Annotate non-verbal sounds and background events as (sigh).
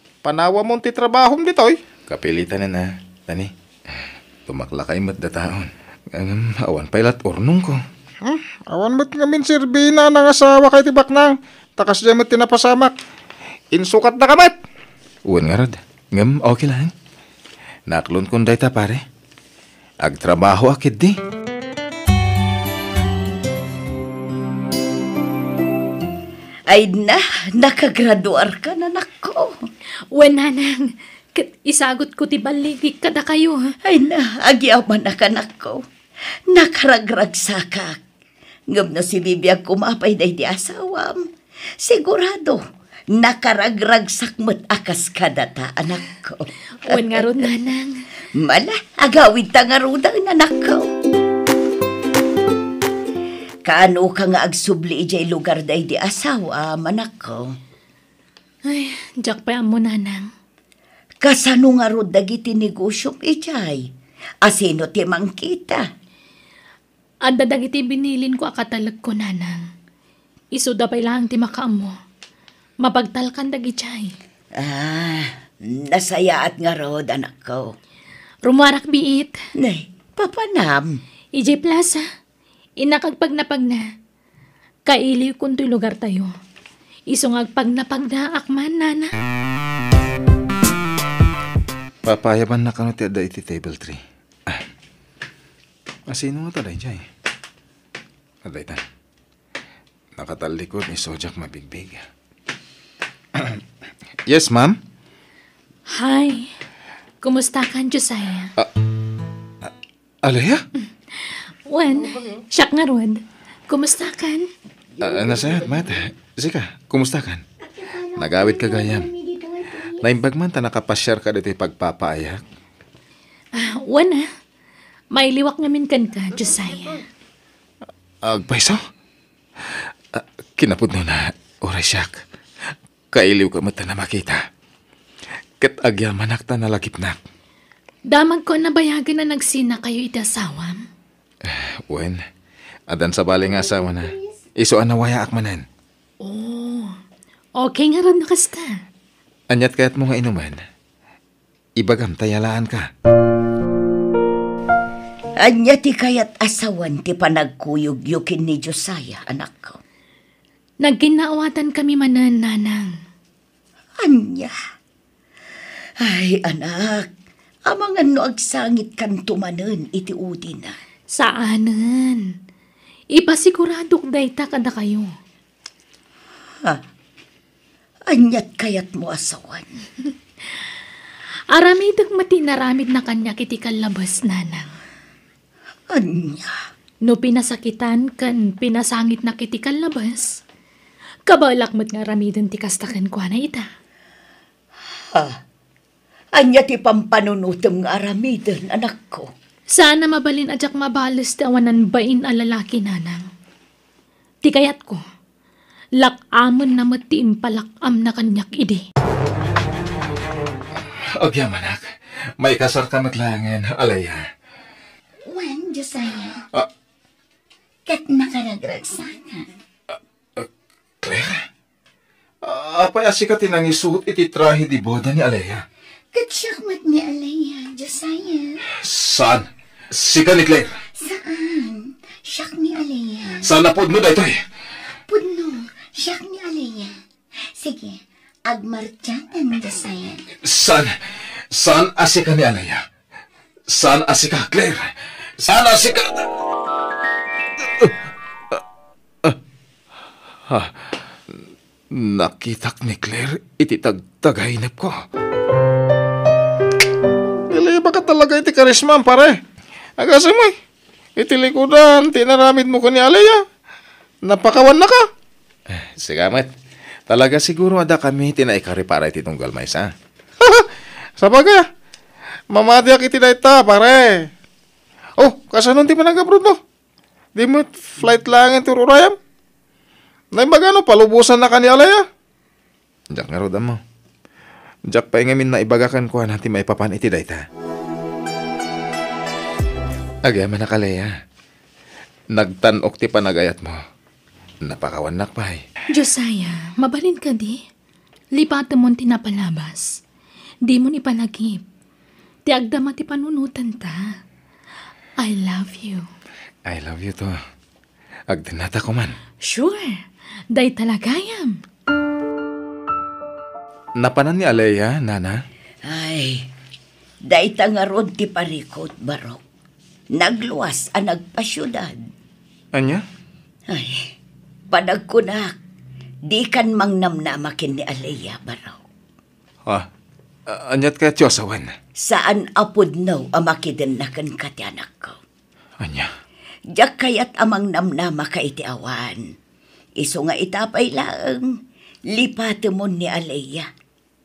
Panawa mo ti trabahom ditoy. Kapilitan na na. Tani, tumaklakay mat da taon. Ang awan pailat ornong ko. Hmm? Awan mo't ngamin sirbina ng asawa kay tibak nang. Takas dyan mo't tinapasamak. Insukat na kamat. Uwan nga rod. Ngam, okay lang. Naklon kong dayta, pare. Agtrabaho akit di. Ay na, nakagraduar ka na nako. Wen nanang, isagot ko ti baligi kada kayo. ha? Ay na, agyaman na ka nako. Nakaragrag sakak. Ngam na si Bibiyag kumapay day di asawam. Sigurado, nakaragrag sakmat akas kadata, anak ko. Wen nga ron nanang. Mala, agawid ta nga rudang anak ko. Kaano ka nga agsubli ijay lugar day di asawa, manak ko. Ay, jak pa mo nanang. Kasano nga rod dagiti negosyong ijay? Asino ti mangkita? Anda dagiti binilin ko akatalag ko nanang. Isuda pa lang ti makaamo. Mapagtalkan dagijay. Ah, nasayaat nga rod, anak ko. Rumarak biit. Nay, papanam. EJ Plaza. Inakagpag na. Kailiw kung to'y lugar tayo. Isungag pag napag na akman, nana. Papayaban na kano ti iti table tree. Ah. Asino nga talay jay? Aday ta. Nakatalikod ni Sojak mabigbig. (clears throat) yes, ma'am? Hi. Kumusta ka, Josiah? Alaya? Wen, siyak nga rod. Kumusta kan? Uh, nasayat, mat. Sika, kumusta kan? Nagawit ka gayam. Naimbag man ta nakapasyar ka dito pagpapaayak. Ah, wen ah. May liwak ngamin kan ka, Josiah. Agpaiso? Uh, kinapod no na, oray siyak. Kailiw ka mata na makita. Kat agyaman ta nalakipnak. Damag ko na bayagan na nagsina kayo itasawam. (sighs) Wen, adan sa bali nga asawa na. Iso na waya akmanan. Okay nga ron nakasta. Anyat kayat mo nga inuman. Ibagam tayalaan ka. Anya ti kayat asawan ti panagkuyog-yukin ni Josiah, anak ko. Nagkinaawatan kami manan, nanang. Anya. Ay, anak. Amangan no agsangit kan tumanen iti udi na. Saanan? Ipasiguradok dayta kada kayo. Anyat kayat mo asawan. (laughs) Aramidag matinaramid na kanya kiti kalabas, nanang. Anya. No pinasakitan kan pinasangit na kiti kalabas. Kabalak mo't nga ramidan ti kastakan kwa na ita. Anya ti pampanunutom nga aramidon, anak ko. Sana mabalin ajak mabalas ti awanan bain a lalaki nanang. Ti kayat ko, lakamon na mo't ti impalakam na kanyak idi. Agyamanak, may kasar ka matlangan, alaya. Wan, Josiah. Ah. Kat nakaragragsakan. Clara, Ah, apay asika tinang isuot iti trahe di boda ni Alea. Katsakmat ni Alaya, Josiah. Saan? Sika ni Claire. Saan? Siyak ni Alaya. Saan napod mo daytoy? Pudno, siyak ni Alaya. Sige, agmartyatan, Josiah. Saan? Saan asika ni Alea? Saan asika, Claire? Saan asika? Ah, nakitak ni Claire iti tagtagainap ko. Dili ba ka talaga iti karisma, pare? Agasamoy. Iti likodan, tinaramid mo ko ni Alaya. Napakawan na ka. Sigamat. Talaga siguro ada kami tinaikari para iti tunggal ha? (laughs) Sa bagay, mamati ak iti dayta, pare. Oh, kasanon ti panagabroad mo? Di mo flight lang ang tururayam? Naimbaga no, palubusan na ka ni Alaya. Diyak nga roda mo. Diyak pa ngamin na ibagakan ko natin may papan iti dayta. Agyaman na kalaya. Nagtanok ti panagayat mo. Napakawanak pa eh. Josiah, mabalin ka di. Lipatan mo tinapalabas. Di mo ni panagip. Ti agdama ti panunutan ta. I love you. I love you to. Agdinata ko man. Sure. Day talagayam. Napanan ni Alea, nana. Ay, dayta nga rod ti parikot, barok. Nagluwas ang nagpasyudad. Anya? Ay, panagkunak. Di kan mang namnamakin ni Alea, barok. Ah, a- anyat ka tiyosawan. Saan apod no amakiden na kan katyanak ko. Anya? Diyak kayat amang namnama ka iti awan. Iso nga itapay laang, lipate mo ni Alea.